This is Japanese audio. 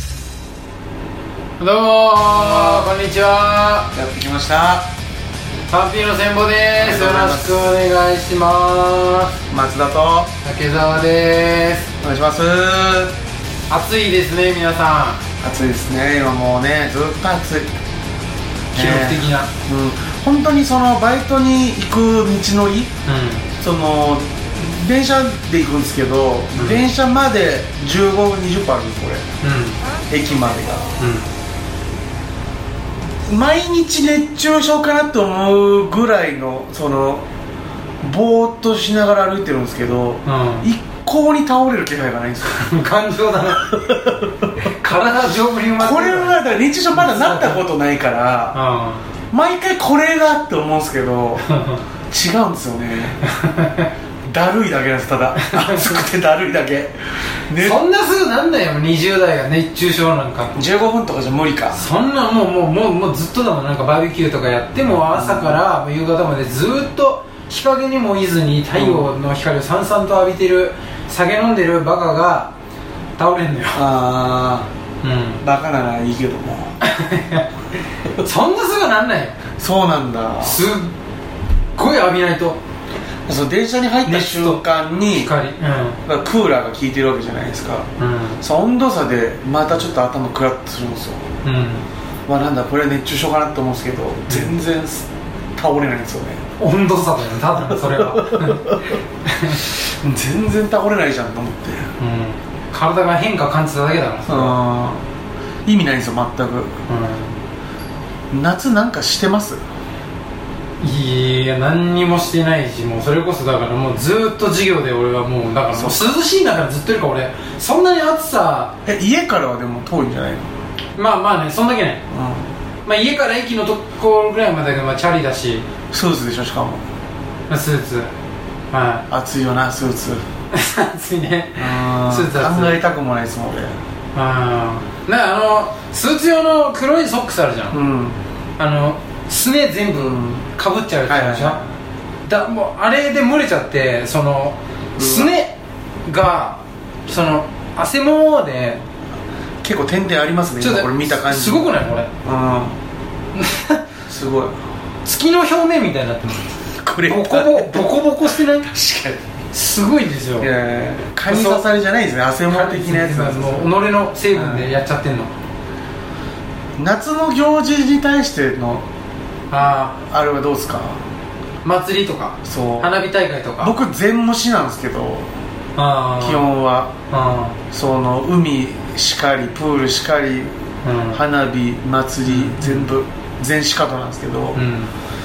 どうもーこんにちはやってきましたハッピーの千保ですよありがとうござろいましすくお願いします松田とお竹澤です願いします暑いですね皆さん暑いですね今もうねずっと暑い記録的な、うん本当にそのバイトに行く道のりその電車で行くんですけど、うん電車まで15分20分あるんですこれ駅までがうんうん毎日熱中症かなと思うぐらいのそのぼーっとしながら歩いてるんですけど、うん一向に倒れる気配がないんですようん感情だな体丈夫に埋まってこれるはだから熱中症まだなったことないから毎回これがって思うんですけど 違うんですよ ねだるいだけなんですただ暑くてだるいだけ、うねん、、そんなすぐなんだよ20代が熱中症なんか15分とかじゃ無理かそんなもうもうもうもうずっとだもんなんかバーベキューとかやっても朝から夕方までずっと日陰にもいずに太陽の光をさんさんと浴びてる酒飲んでるバカが倒れんのよあうあバカならいいけどもんそんなすぐなんないよそうなんだすっごい浴びないとそう電車に入った熱と瞬間にだか光うんらクーラーが効いてるわけじゃないですかうんそう温度差でまたちょっと頭クラッとするんですようんまあなんだこれ熱中症かなと思うんですけど全然す倒れないんですよね温度差だよねただのそれ は全然倒れないじゃんと思ってうん体が変化感じただけだからそれはうん意味ないんですよ全くうん夏なんかしてますいや何にもしてないしもうそれこそだからもうずーっと授業で俺はもうだからもう涼しい中でずっといるから俺そんなに暑さえ家からはでも遠いんじゃないのまあまあねそんだけね、まあ、家から駅のところぐらいまでがまあチャリだしうんスーツでしょしかもまあスーツは暑いよなスーいツ 暑いねススーツ暑い考えたくもないですもん俺うんなあのスーツ用の黒いソックスあるじゃん、うんあのすね全部うんかぶっちゃうやつあるじゃん、はいはだもうあれで漏れちゃってそのうんすねがその汗もで結構点々ありますねちょっ今とこれ見た感じすごくないこれうん すごい月の表面みたいになってるこれボコボコボコボコしてない確かすごいんですよにいやいや蚊に刺されじゃないですね汗も的なやつなんですよもう己の成分でやっちゃってんの、夏の行事に対してのああれはどうですかあ祭りとかそう花火大会とか僕全無視なんですけどあー基本はあその海しかりプールしかりーうん花火祭り全部全仕方なんですけど、好うん